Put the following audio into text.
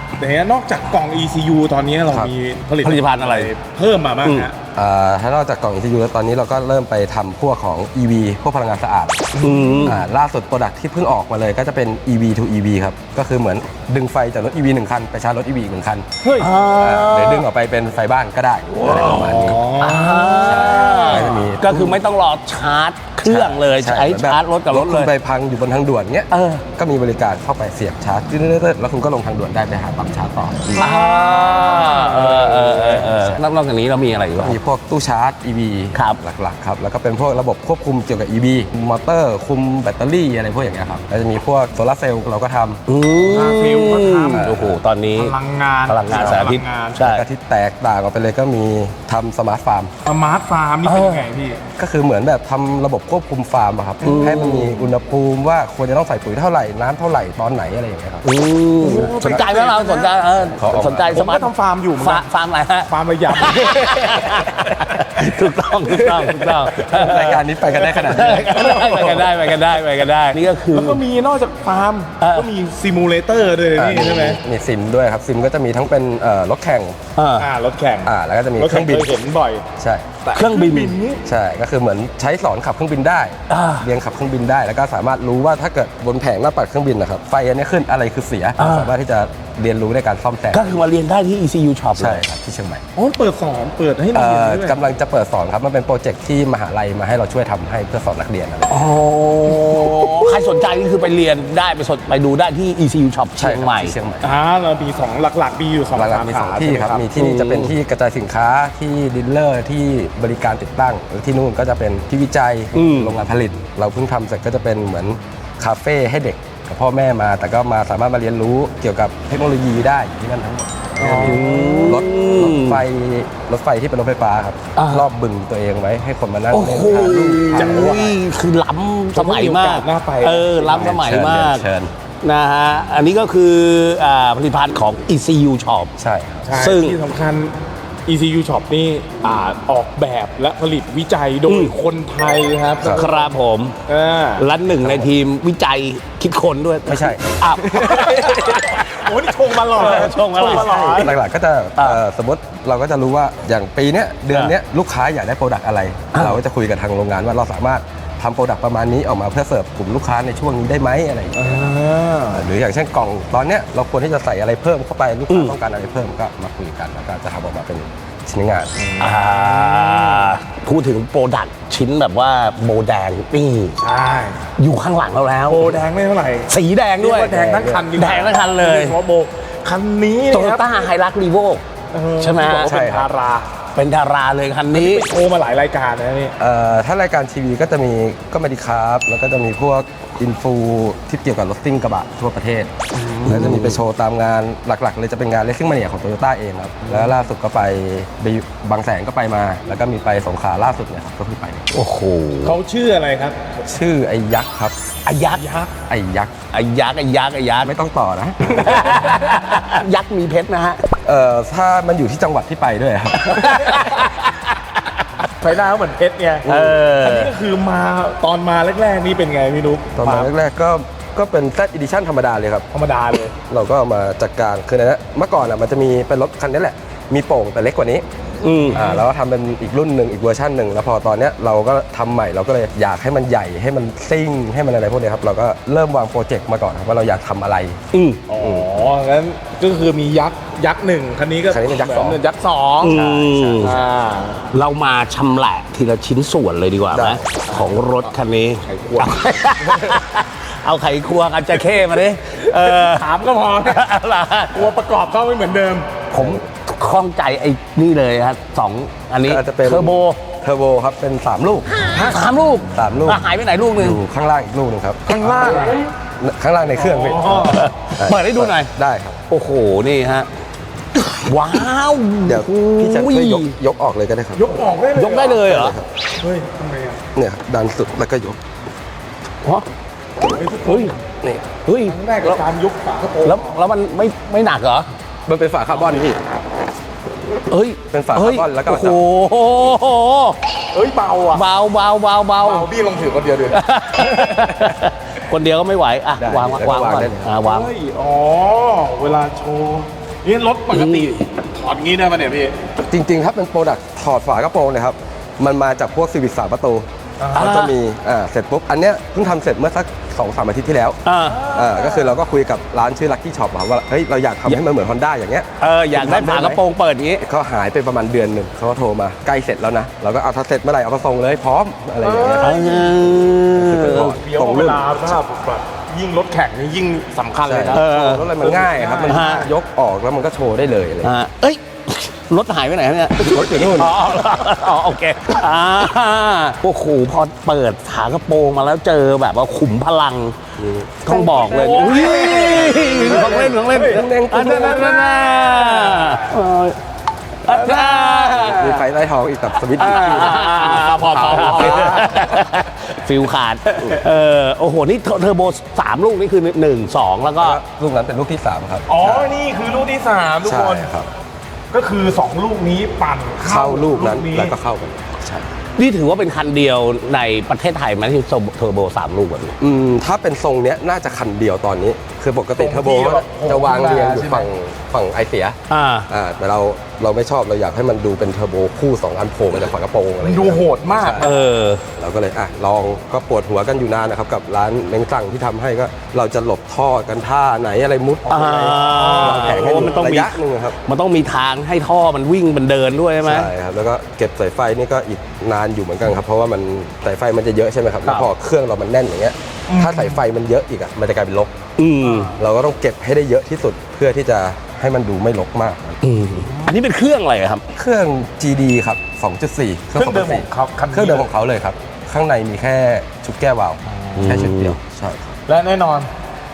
แต่เนี้ยนอกจากกล่อง ECU ตอนนี้เราครับ มีผลิตผลิตภัณฑ์อะไร เพิ่มมาบ้างฮะอ่า ถ้านอกจากกล่อง ETU แล้วตอนนี้เราก็เริ่มไปทำพวกของ EV พวกพลังงานสะอาดอืมอ่าล่าสุดโปรดักที่เพิ่งออกมาเลยก็จะเป็น EV to EV ครับ ก็คือเหมือนดึงไฟจากรถ EV หนึ่งคัน ไปชาร์จรถ EV อีกหนึ่งคันเฮ้ยอ่าอ่าหรือดึงออกไปเป็นไฟบ้านก็ได้อะไรประมาณนี้อ่าก็จะมี ก็คือไม่ต้องรอชาร์จเครื่องเลยใช้ชาร์จรถกับรถเลคุณยไปพังอยู่บนทางด่วนเงี้ยเออ ก็มีบริการเข้าไปเสียบชาร์จตึ๊ดๆๆแล้วคุณก็ลงทางด่วนได้ไปหาปั๊มชาร์จต่อ อ่าเออเออเออเออ นอกจากนี้เรามีอะไรอีกบ้าง มีพวกตู้ชาร์จ EV ครับหลักๆครับ แล้วก็เป็นพวกระบบควบคุมเกี่ยวกับ EV มอเตอร์ คุมแบตเตอรี่อะไรพวกอย่างเงี้ยครับ แล้วจะมีพวกโซลาร์เซลล์เราก็ทำอือ่าฟิวก็ทำโอ้โหตอนนี้ พลังงานพลังงานแสงอาทิตย์พลังงานใช่ แล้วก็ที่แตกต่างออกไปเลยก็มีทำสมาร์ทฟาร์ม สมาร์ทฟาร์มนี่เป็นยังไงพี่ ก็คือเหมือนแบบทำระบบควบคุมฟาร์มอะครับ ให้มันมีอุณหภูมิว่าควรจะต้องใส่ปุ๋ยเท่าไหร่ น้ำเท่าไหร่ ตอนไหนอะไรอย่างเงี้ยครับ อืมสนใจไหมเราสนใจเออขอออกมา สนใจผมก็ทำฟาร์มอยู่เหมือนกันฟาฟาร์มอะไรฮะ ฟาร์มระยำถูกต้องถูกต้องถูกต้องรายการนี้ไปกันได้ขนาดนี้ไปกันได้ไปกันได้ไปกันได้ นี่ก็คือ แล้วก็มีนอกจากฟาร์มเออก็มีซิมูเลเตอร์ด้วยนี่ใช่ไหมมีซิมด้วยครับซิมก็จะมีทั้งเป็นเอ่อรถแข่งเอออ่ารถแข่งอ่าแล้วก็จะมีรถเครื่แข่องงบินเคยเห็นบ่อยใช่แต่เครื่องบินนี่ใช่ก็คือเหมือนใช้สอนขับเครื่องบินได้อ่าเรียนขับเครื่องบินได้ แล้วก็สามารถรู้ว่าถ้าเกิดบนแผงหน้าปัดเครื่องบินนะครับไฟอันนี้ขึ้นอะไรคือเสียอ่าสามารถที่จะ เรียนรู้ในการซ่อมแซมก็คือมาเรียนได้ที่ ECU Shop เลใช่ยครับที่เชียงใหม่อ๋อเปิดสอนเปิดให้เรีเอ่ยนอด้วยกำลังจะเปิดสอนครับมันเป็นโปรเจกต์ที่มหาลัยมาให้เราช่วยทำให้เพื่อสอนนักเรียนอะไร โอ้ใครสนใจนี่คือไปเรียนได้ไปสนไปดูได้ที่ ECU Shop ใช่เชียงครับใหม่ ที่เชียงใหม่อ่าเรามีสองหลักๆมีอยู่สองหลัสากๆมีสขาองที่ครับ ใช่ไหมีที่นี่จะเป็นที่กระจายสินค้าที่ดีลเลอร์ที่บริการติดตั้งหรือที่นู่นก็จะเป็นที่วิจัยอืม โรงงานผลิต เราเพิ่งทำเสร็จก็จะเป็นเหมือนคาเฟ่ให้เด็ก กับพ่อแม่มา แต่ก็มาสามารถมาเรียนรู้เกี่ยวกับเทคโนโลยีได้อยู่ที่นั่นทั้งหมดรถรถไฟรถไฟที่เป็นรถไฟฟ้าครับ อ่ารอบบึงตัวเองไว้ให้คนมานั่งโอ้เล่นโหถ่ายรูปถ่ายรูป คือล้ำสมัยมากน่าไป เออ ล้ำสมัยมากเชิญ นะฮะ อันนี้ก็คืออ่าผลิตภัณฑ์ของ ECU Shop ใช่ครับ ใช่ซึ่ง ที่สำคัญ ECU Shop นี่อ่าออกแบบและผลิตวิจัยโดอืยมคนไทยครับครับผมอ่าและหนึ่งในทีมวิจัยคิดค้นด้วยไม่ใช่อ้าว โอ้นี่ชงมาหล่อชงมาหล่อหล่อ หลักๆก็จะเอ่อสมมติเราก็จะรู้ว่าอย่างปีเนี้ยเดือนเนี้ยลูกค้าอยากได้โปรดักต์อะไรอ่าเราก็จะคุยกับทางโรงงานว่าเราสามารถ ทำโปรดักต์ประมาณนี้ออกมาเพื่อเสิร์ฟกลุ่มลูกค้าในช่วงนี้ได้ไหมอะไรอย่างเงี้ยหรืออย่างเช่นกล่องตอนเนี้ยเราควรที่จะใส่อะไรเพิ่มเข้าไปลูกค้าต้องการอะไรเพิ่มก็มาคุยกันแล้วก็จะทำออกมาเป็นชิ้นงานอ่าพูดถึงโปรดักชิ้นแบบว่าโบแดงนี่ใช่อยู่ข้างหลังเราแล้วโบแดงไม่เท่าไหร่สีแดงด้วยเรีกาแดงทั้งคันดีกว่าแดงทั้งคันเลยไม่ใช่ฉพาะโบคันนี้โตนะโยครับต้าไฮรักรีโวเออใช่ไหมที่บอกว่าใช่เป็นครัดาบรา เป็นดาราเลยคันนี้ไปโชว์มาหลายรายการนะนี่ เอ่อถ้ารายการทีวีก็จะมีก็มาดีครับแล้วก็จะมีพวกอินฟูที่เกี่ยวกับรถซิ่งกระบะทั่วประเทศ แล้วจะมีไปโชว์ตามงานหลักๆ เลยจะเป็นงานเลสซิ่งมาเนียของโตโยต้าเองครับ แล้วล่าสุดก็ไปไปบางแสนก็ไปมา แล้วก็มีไปสงขลาล่าสุดเนี่ยครับก็เพิ่งไปโอ้โหเขาชื่ออะไรครับ ชื่อไอ้ยักษ์ครับอายักษ์ยักษ์ไอ้ยักษ์อายักษ์อายักษ์อายักษ์ไม่ต้องต่อนะ ยักษ์มีเพชรนะฮะ เอ่อถ้ามันอยู่ที่จังหวัดที่ไปด้วยครับไฟหน้าเขาเหมือนเพชรไงเอออัอั นนี้ก็คือมาตอนมาแรกๆนี่เป็นไงพี่นุ๊กตอนมาแรกๆก็ก็เป็น Z Edition ธรรมดาเลยครับ ธรรมดาเลย เราก็เอามาจัดการคือในนั้นเมื่อก่อนอะมันจะมีเป็นรถคันนี้แหละ มีโป่งแต่เล็กกว่านี้ อืม อ่าเราก็ทำเป็นอีกรุ่นหนึ่งอีกเวอร์ชันหนึ่งแล้วพอตอนเนี้ยเราก็ทำใหม่เราก็เลยอยากให้มันใหญ่ให้มันซิ่งให้มันอะไรพวกเนี้ยครับเราก็เริ่มวางโปรเจกต์มาก่อนครับว่าเราอยากทำอะไร อืม อ๋อ งั้นก็คือมียักษ์ยักษ์หนึ่งคันนี้ก็คันนี้เป็นยักษ์สองหมืยักษ์สองอืม อ่า เรามาชำแหละทีละชิ้นส่วนเลยดีกว่าไหมได้ ของรถคันนี้ ไขควง เอาไขควงอาจจะเข้มาดิเออถามก็พออะไรตัวประกอบเข้าไม่เหมือนเดิม ผม คล่องใจไอ้นี่เลยครับสองอันนี้ก็จะเป็น เทอร์โบเทอร์โบครับเป็น 3 ลูก สามลูกสามลูกแล้วหายไปไหนลูกหนึ่งอยู่ข้างล่างอีกลูกหนึงครับ ข้างล่างข้างล่างในเครื่องพี่อ๋อเปิดให้ดูหน่อย ได้ครับ โอ้โห นี่ฮะ ว้าวเดี๋ยวพี่จะช่วยยกยกออกเลยก็ได้ครับยกออกได้เลยยกได้เลยเหรอเฮ้ยทำไมอะเนี่ยครับดันสุดแล้วก็ยกฮะเฮ้ยทุกคเฮ้นยนี่เฮ้ยครั้งแรกกับการยกฝากระโปรงแล้วแล้วมันไม่ไม่หนักเหรอ มันเป็นฝาคาร์บอนพี่ เฮ้ยเป็นฝาฮ้ยคาร์บอนแล้วก็โอ้โหเฮ้ยเบาอะเบาเบาเบาเบาเบาพี่ลองถือคนเดียวดิคนเดียวก็ไม่ไหวอะได้วางแล้วก็วางวางก่อนได้เลยอะวางเฮ้ยอ๋อเวลาโชว์นี่รถปกติถอดงี้ได้ปะเนี่ยพี่จริง ๆ ถ้าเป็นโปรดักต์ถอดฝากระโปรงเนี่ยครับมันมาจากพวกซีวิ c สามประตูอ่า เขาจะมีอ่าเสร็จปุ๊บอันเนี้ยเพิ่งทำเสร็จเมื่อสักสองสามอาทิตย์ที่แล้วอ่าอ่าก็คือเราก็คุยกับร้านชื่อ Lucky Shop อะครับว่าเฮ้ยเราอยากทำให้มันเหมือน Honda อย่างเงี้ย เอออยากได้ฝากระโปรงเปิดอย่างนี้ เขาหายไปประมาณเดือนหนึ่งเขาก็โทรมาใกล้เสร็จแล้วนะเราก็เอาถ้าเสร็จเมื่อไหร่เอามาส่งเลยพร้อมอะไรอย่างเงี้ยเออเดี๋ยวเวลาถ้าแบบยิ่งรถแข่งนี่ยิ่งสำคัญเลยนะเออโชว์รถอะไรมันง่ายครับมันฮะ ยกออกแล้วมันก็โชว์ได้เลยอะไรอย่างเงี้ย อ่าเอ้ย รถหายไปไหนครับเนี่ยรถอยู่นู่น อ๋ออ๋อโอเคอ่าโอ้โหพอเปิดฝากระโปรงมาแล้วเจอแบบว่าขุมพลังต้องบอกเลยโอ้ยอุ้ยของเล่นของเล่นเฮ้ยเล่นๆอันนั้นอันนั้นเอออันนั้นมีไฟใต้ท้องอีกแบบสวิตช์อ่าพอพอพอฟิลขาดเออโอ้โห นี่เทอร์โบสามลูกนี่คือหนึ่งสองแล้วก็ ลูกนั้นเป็นลูกที่3ครับ อ๋อ นี่คือลูกที่3ทุกใช่คนครับ ก็คือ 2 ลูกนี้ปั่นเข้าลูกนั้นแล้วก็เข้ากันใช่นี่ถือว่าเป็นคันเดียวในประเทศไทยไหมที่เทอร์โบสามลูกแบบนี้อืมถ้าเป็นทรงเนี้ยน่าจะคันเดียวตอนนี้ คือปกติเทอร์โบก็จะวางเรียงอยู่ฝั่งฝั่งไอเสียอ่าอ่าแต่เรา เราไม่ชอบเราอยากให้มันดูเป็นเทอร์โบคู่สองอันโผล่มาจากฝากระโปรงอะไรอมันย่างดูเงี้ย โหดมาก เออ เราก็เลยอะลองก็ปวดหัวกันอยู่นานนะครับ กับร้านเม้งสั่งที่ทำให้ก็เราจะหลบท่อกันท่าไหนอะไรมุดอ่าวางแผงให้โอ้ดูมันต้องระมียะหนึ่งครับมันต้องมีทางให้ท่อมันวิ่งมันเดินด้วยใช่ไหม ใช่ครับแล้วก็เก็บสายไฟนี่ก็อีกนานอยู่เหมือนกันครับ เพราะว่ามันสายไฟมันจะเยอะใช่ไหมครับแล้วพอเครื่องเรามันแน่นอย่างเงี้ยถ้าสายไฟมันเยอะอีกอะมันจะกลายเป็นลก อืม เราก็ต้องเก็บให้ได้เยอะที่สุดเพื่อที่จะ ให้มันดูไม่ลกมากอืมอันนี้เป็นเครื่องอะไรครับ เครื่อง GD ครับ 2.4 เครื่องเดิมของเขาคันนี้เครื่องเดิมของเขาเลยครับ ข้างในมีแค่ชุดแก้ววาล์วแค่ชุดเดียวใช่ครับและแน่นอน